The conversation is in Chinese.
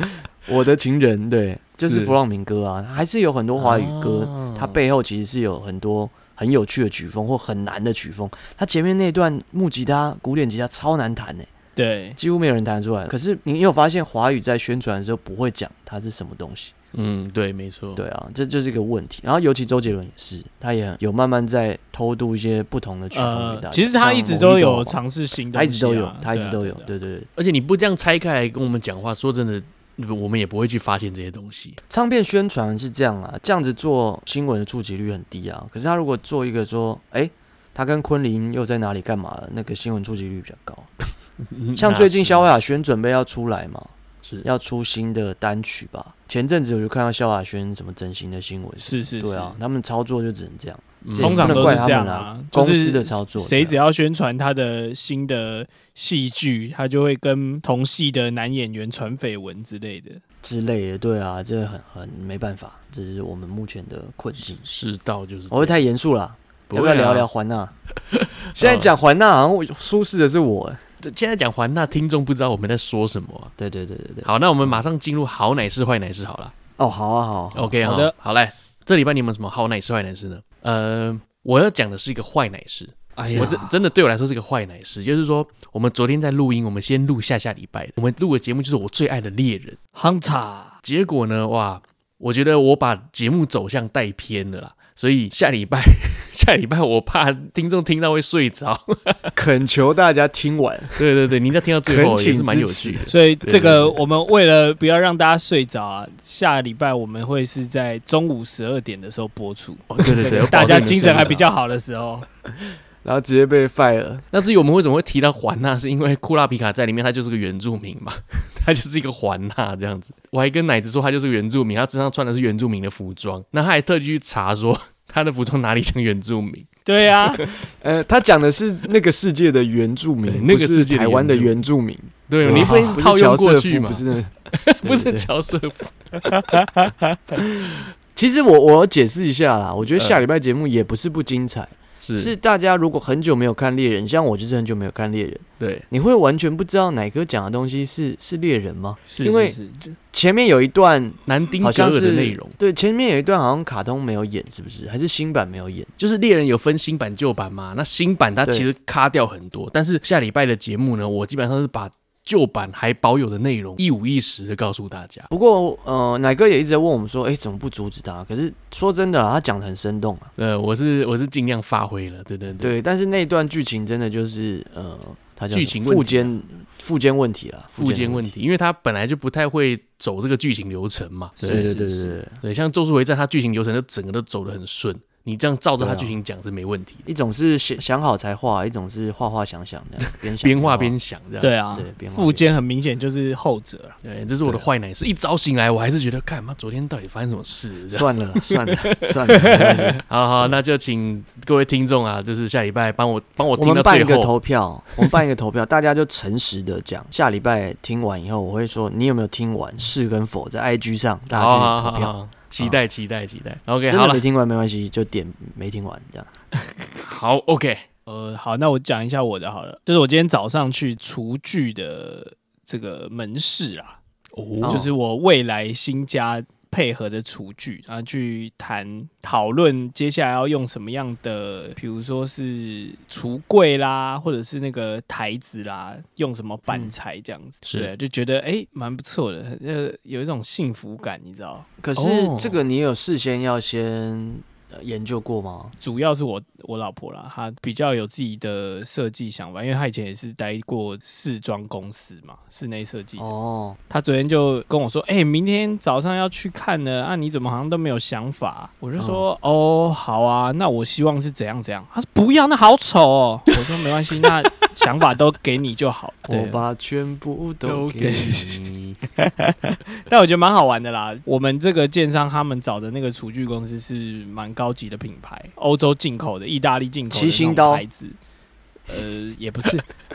我的情人，对，就是是弗朗明哥啊，还是有很多华语歌，哦它背后其实是有很多很有趣的曲风或很难的曲风。它前面那段木吉他、古典吉他超难弹呢、对，几乎没有人弹出来。可是你有发现华语在宣传的时候不会讲它是什么东西？嗯，对，没错，对啊，这就是一个问题。然后尤其周杰伦也是，他也有慢慢在偷渡一些不同的曲风给大呃家。，其实他像一直蒙都一有好不好尝试新东他西啊，一直都有，他一对直啊都有，对啊对对对。而且你不这样拆开来跟我们讲话，说真的，我们也不会去发现这些东西。唱片宣传是这样啊，这样子做新闻的触及率很低啊。可是他如果做一个说，哎、他跟昆凌又在哪里干嘛了，那个新闻触及率比较高。嗯像最近萧亚轩准备要出来嘛，是要出新的单曲吧。前阵子我就看到萧亚轩什么整形的新闻，是是，对啊，他们操作就只能这样。是，通常不能都怪是他这们样啦啊，公就是司的操作这谁样只要宣传他的新的戏剧，他就会跟同系的男演员传绯闻之类的。之类的，对啊，这很很没办法，这是我们目前的困境。世道就是这样，我会太严肃了，要会不要啊聊聊？环娜？现在讲环娜，好像我舒适的是我。对现在讲环那听众不知道我们在说什么啊、对对对对对，好，那我们马上进入好奶是坏奶是好了。哦，好啊好啊， OK，好的，好嘞。这礼拜你们有什么好奶是坏奶是呢？呃，我要讲的是一个坏奶是，哎我真真的对我来说是一个坏奶是，就是说我们昨天在录音，我们先录下下礼拜的，我们录的节目就是我最爱的猎人。 Hunter，结果呢，哇，我觉得我把节目走向带偏了啦，所以下礼拜下礼拜我怕听众听到会睡着。恳求大家听完，对对对，你要听到最恳后也是请蛮支有持趣的。 所以这对对个对我们为了不要让大家睡着啊，下礼拜我们会是在中午十二点的时候播出，哦，对对对，我保 大家证你们精神还睡不比着较好的时候。然后直接被 fire 了。那至于我们为什么会提到环纳，是因为库拉皮卡在里面他就是个原住民嘛，他就是一个环纳这样子。我还跟奶子说他就是个原住民，他身上穿的是原住民的服装，那他还特地去查说他的服装哪里像原住民。对啊，呃，他讲的是那个世界的原住对民，那个不是世界的台湾的原住民，啊对，对你不能一直套用过去嘛 不，是乔瑟夫不不是是那，乔瑟夫。 其实我我要解释一下啦，我觉得下礼拜节目也不是不精彩，嗯是是大家如果很久没有看猎人，像我就是很久没有看猎人，对，你会完全不知道哪哥讲的东西是是猎人吗？是因为是是前面有一段南丁好格像尔的是内容，对，前面有一段好像卡通没有演，是不是？还是新版没有演？就是猎人有分新版旧版嘛，那新版它对其实卡掉很多，但是下礼拜的节目呢，我基本上是把旧版还保有的内容一五一十的告诉大家。不过呃，奶哥也一直在问我们说，哎、怎么不阻止他？可是说真的啦，他讲的很生动啊。呃，我是我是尽量发挥了，对对对，对，但是那一段剧情真的就是呃，他叫剧情什么问附题件附件问题啦，附件问题，因为它本来就不太会走这个剧情流程嘛，对。对对对对对对对，对对，像《咒术回战》，它剧情流程就整个都走得很顺，你这样照着它对啊剧情讲是没问题的，一种是想想好才画，一种是画画想想这样，边想边画边想这样。对啊对，边画附件很明显就是后者啊了，对，这是我的坏奶事。一早醒来，我还是觉得，干妈昨天到底发生什么事？这样算了 啦算了算了没关系，好好，那就请各位听众啊，就是下礼拜帮我 帮我我听们到办最一个后。投票，我们办一个投票，大家就诚实的讲，下礼拜听完以后，我会说你有没有听完是跟否，在 IG 上大家好好去好投票。好，期待期待期待。OK，真好的了没，听完没关系，就点没听完这样。好 OK，呃，好，那我讲一下我的好了，就是我今天早上去厨具的这个门市啊，哦，就是我未来新家配合的厨具，然后去谈讨论接下来要用什么样的，比如说是橱柜啦，或者是那个台子啦，用什么板材这样子，嗯是对，就觉得哎蛮、不错的，呃，有一种幸福感，你知道。可是哦这个你有事先要先呃研究过吗？主要是我我老婆啦，她比较有自己的设计想法，因为她以前也是待过试装公司嘛，室内设计的。哦，她昨天就跟我说：“哎、明天早上要去看呢，啊，你怎么好像都没有想法啊、我就说：“哦，好啊，那我希望是怎样怎样。”她说：“不要，那好丑哦。”我说：“没关系，那想法都给你就好。”我对，啊把全部都给你。你 但我觉得蛮好玩的啦。我们这个建商他们找的那个厨具公司是蛮高级的品牌，欧洲进口的，意大利进口的七星那种刀牌子。呃，也不 是，